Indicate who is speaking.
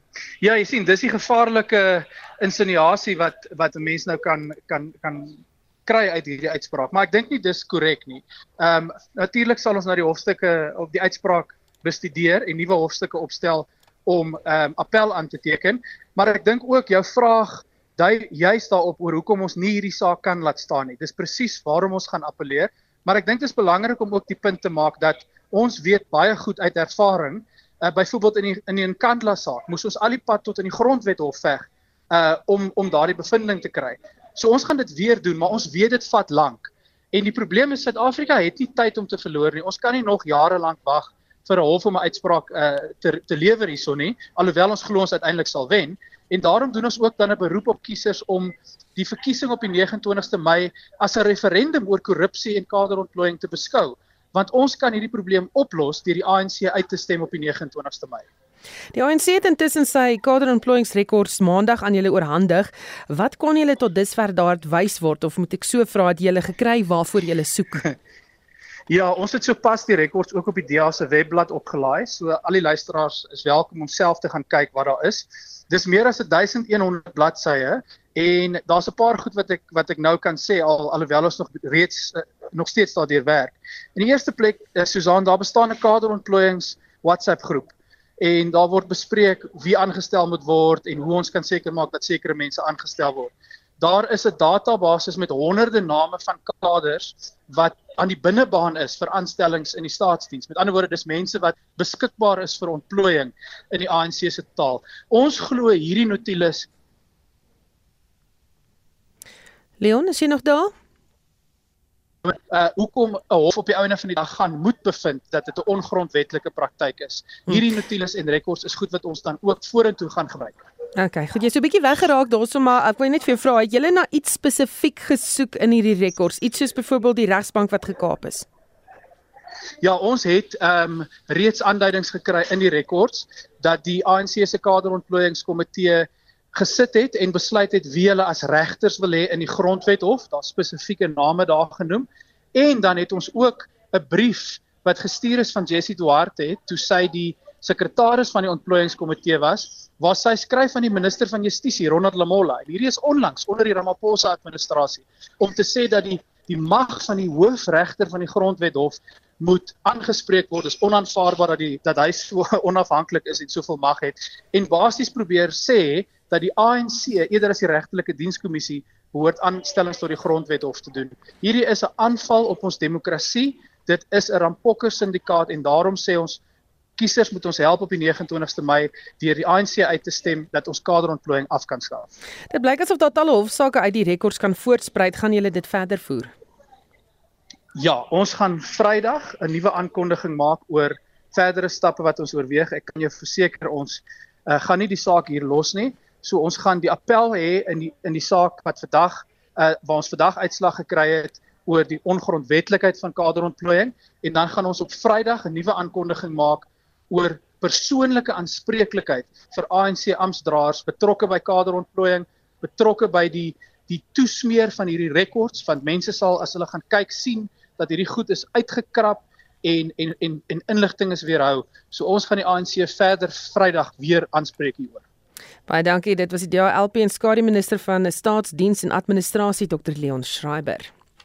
Speaker 1: Ja, jy sien, dis die gevaarlike insinuasie wat wat 'n mens nou kan kan kan kry uit hierdie uitspraak, maar ek dink nie dis korrek nie. Ehm um, natuurlik sal ons na die hofstukke op die uitspraak bestudeer en nuwe hofstukke opstel om ehm um, appel aan te teken, maar ek dink ook jou vraag dui juist daarop oor hoekom ons nie hierdie saak kan laat staan nie. Dis presies waarom ons gaan appeleer, maar ek dink dit is belangrik om ook die punt te maak dat ons weet baie goed uit ervaring, uh, byvoorbeeld in die in die Nkandla saak, moes ons al die pad tot in die grondwet hof veg uh om om daardie bevinding te kry. So ons gaan dit weer doen, maar ons weet dit vat lank. En die probleem is Suid-Afrika het nie tyd om te verloor nie. Ons kan nie nog jare lank wag vir 'n hof om 'n uitspraak uh, te te lewer hierson nie, alhoewel ons glo ons uiteindelik sal wen. En daarom doen ons ook dan 'n beroep op kiesers om die verkiesing op die 29ste Mei as 'n referendum oor korrupsie en kaderontplooiing te beskou, want ons kan hierdie probleem oplos deur die ANC uit te stem op die 29ste Mei.
Speaker 2: Die ANC het intussen sy kaderontplooiingsrekords maandag aan julle oorhandig. Wat kon julle tot dusver daar wys word of moet ek so vra dat julle gekry waarvoor julle soek?
Speaker 1: Ja, ons het sopas die rekords ook op die DA se webblad opgelaai. So al die luisteraars is welkom om self te gaan kyk wat daar is. Dis meer as 1100 bladsye en daar's 'n paar goed wat ek wat ek nou kan sê al alhoewel ons nog reeds uh, nog steeds daardeur werk. In die eerste plek, uh, Susan, daar bestaan 'n kaderontplooiings WhatsApp groep en daar word bespreek wie aangestel moet word en hoe ons kan seker maak dat sekere mense aangestel word. Daar is 'n database met honderde name van kaders wat aan die binnebaan is vir aanstellings in die staatsdiens. Met ander woorde, dis mense wat beskikbaar is vir ontplooiing in die ANC se taal. Ons glo hierdie notules
Speaker 2: Leon, is jy nog daar?
Speaker 1: Uh hoekom 'n hof op die ouene van die dag gaan moet bevind dat dit 'n ongrondwetlike praktyk is. Hierdie notules en rekords is goed wat ons dan ook vorentoe gaan gebruik.
Speaker 2: Okay, goed, jy's so 'n bietjie weggeraak daarso maar ek wil net vir jou vra, het julle na iets spesifiek gesoek in hierdie rekords? Iets soos byvoorbeeld die regsbank wat gekaap is?
Speaker 1: Ja, ons het ehm um, reeds aanduidings gekry in die rekords dat die ANC se kaderontplooiingskomitee gesit het en besluit het wie hulle as regters wil hê in die grondwet hof, daar spesifieke name daar genoem. En dan het ons ook 'n brief wat gestuur is van Jessie Duarte toe sy die sekretaris van die ontplooiingskomitee was, waar sy skryf aan die minister van Justisie, Ronald Lamola. Hierdie is onlangs onder die Ramaphosa administrasie om te sê dat die die mag van die hoofregter van die grondwet hof moet aangespreek word. Dit is onaanvaarbaar dat die dat hy so onafhanklik is en soveel mag het en basies probeer sê dat die ANC eerder as die regtelike dienskommissie behoort aanstellings tot die grondwet hof te doen. Hierdie is 'n aanval op ons demokrasie. Dit is 'n rampokker syndikaat en daarom sê ons kiesers moet ons help op die 29ste Mei deur die ANC uit te stem dat ons kaderontplooiing af kan skaaf.
Speaker 2: Dit blyk asof daar talle hofsaake uit die rekords kan voortspruit. Gaan julle dit verder voer?
Speaker 1: Ja, ons gaan Vrydag 'n nuwe aankondiging maak oor verdere stappe wat ons oorweeg. Ek kan jou verseker ons uh, gaan nie die saak hier los nie. So ons gaan die appel hê in die in die saak wat vandag uh, waar ons vandag uitslag gekry het oor die ongrondwetlikheid van kaderontplooiing en dan gaan ons op Vrydag 'n nuwe aankondiging maak oor persoonlike aanspreeklikheid vir ANC amptdraers betrokke by kaderontplooiing, betrokke by die die toesmeer van hierdie rekords want mense sal as hulle gaan kyk sien dat hierdie goed is uitgekrap en en en en inligting is weerhou. So ons gaan die ANC verder Vrydag weer aanspreek hieroor.
Speaker 2: Baie dankie. Dit was die DALP en skadu minister van staatsdiens en administrasie Dr Leon Schreiber.